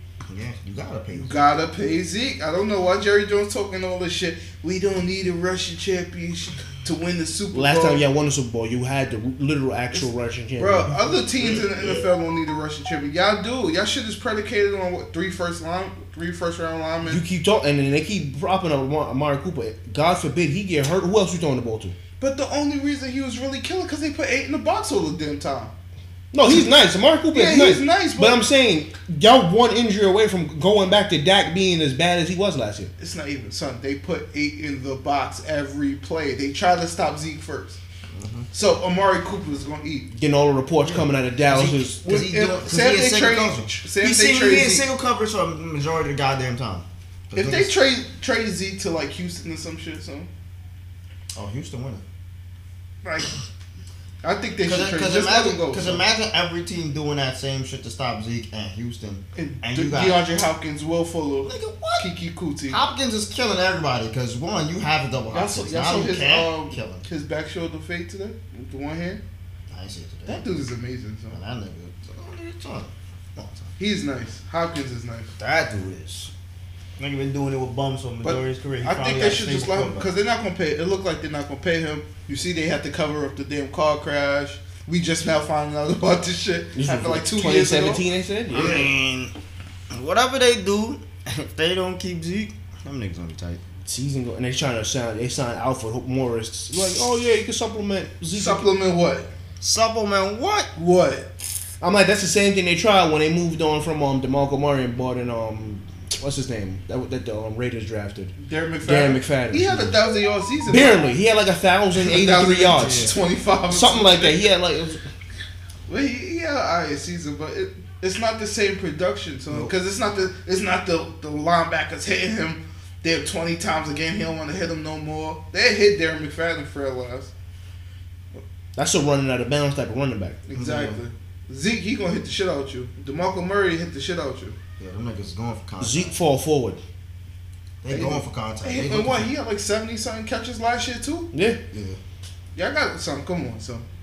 Yeah, you gotta pay. You gotta pay Zeke. I don't know why Jerry Jones talking all this shit. We don't need a Russian championship to win the Super Last Bowl. time y'all won the Super Bowl, you had the literal actual Russian champion. Bro, other teams in the NFL don't need a rushing champion. Y'all do. Y'all shit is predicated on what three first line, three first round You linemen. keep talking, and they keep propping up Amar- Amari Cooper. God forbid he get hurt. Who else you throwing the ball to? But the only reason he was really killing because they put eight in the box all the damn time. No, he's nice. Amari Cooper Yeah, is nice. he's nice, but, but- I'm saying y'all one injury away from going back to Dak being as bad as he was last year. It's not even son. They put eight in the box every play. They try to stop Zeke 1st Mm-hmm. So Amari Cooper is gonna eat. Getting all the reports coming out of Dallas is Because he, If- doing- 'cause say he if in they single trade- coverage. say if He's they single, he trade in Zeke. single coverage for the majority of the goddamn time. If they trade trade Zeke to like Houston or some shit, so oh Houston winning. like I think they should trade. Because Just let him imagine, go. 'cause son. imagine every team doing that same shit to stop Zeke and Houston. And and De- you got- DeAndre Hopkins, Will Fuller, Nigga, what? Kiki Kuti. Hopkins is killing everybody because one, you have a double Y'all Hopkins. saw, y'all Now saw you his can't um, kill him. his back shoulder fade today with the one hand. I ain't see it today. That dude is amazing. Man, Son. that nigga, son, son, son. He's nice. Hopkins is nice. that dude is. Nigga been doing it with bums for majority of his career. He I finally think got they a should stable just let him quarterback. because they're not gonna pay. It looked like they're not gonna pay him. You see, they had to cover up the damn car crash. We just now finding out about this shit This after was like two years ago. Uh-huh. 2017. They said, I yeah. mean, whatever they do, if they don't keep Zeke, them niggas gonna be tight. season, go- and they trying to sign. They signed Alfred Morris. Like, oh yeah, you can supplement Zeke. Supplement what? Supplement what? What? I'm like, that's the same thing they tried when they moved on from um Demarco Murray and bought in um what's his name that that the um, Raiders drafted. Darren McFadden. Darren McFadden. He had a thousand yard season. Barely, he had like a thousand eighty three yards, twenty five, something like that. He had like it was- Well, he, yeah, I season, but it, it's not the same production to him because it's not the it's not the the linebackers hitting him. They're twenty times a game. He don't want to hit him no more. They hit Darren McFadden for their lives. That's a running out of bounds type of running back. Exactly. Zeke, he gonna hit the shit out you. Demarco Murray hit the shit out you. Yeah, them niggas going for contact. Zeke fall forward. They going for contact. They And looking what? for- He had like seventy something catches last year too. Yeah. Yeah. Y'all got some. Come on, some.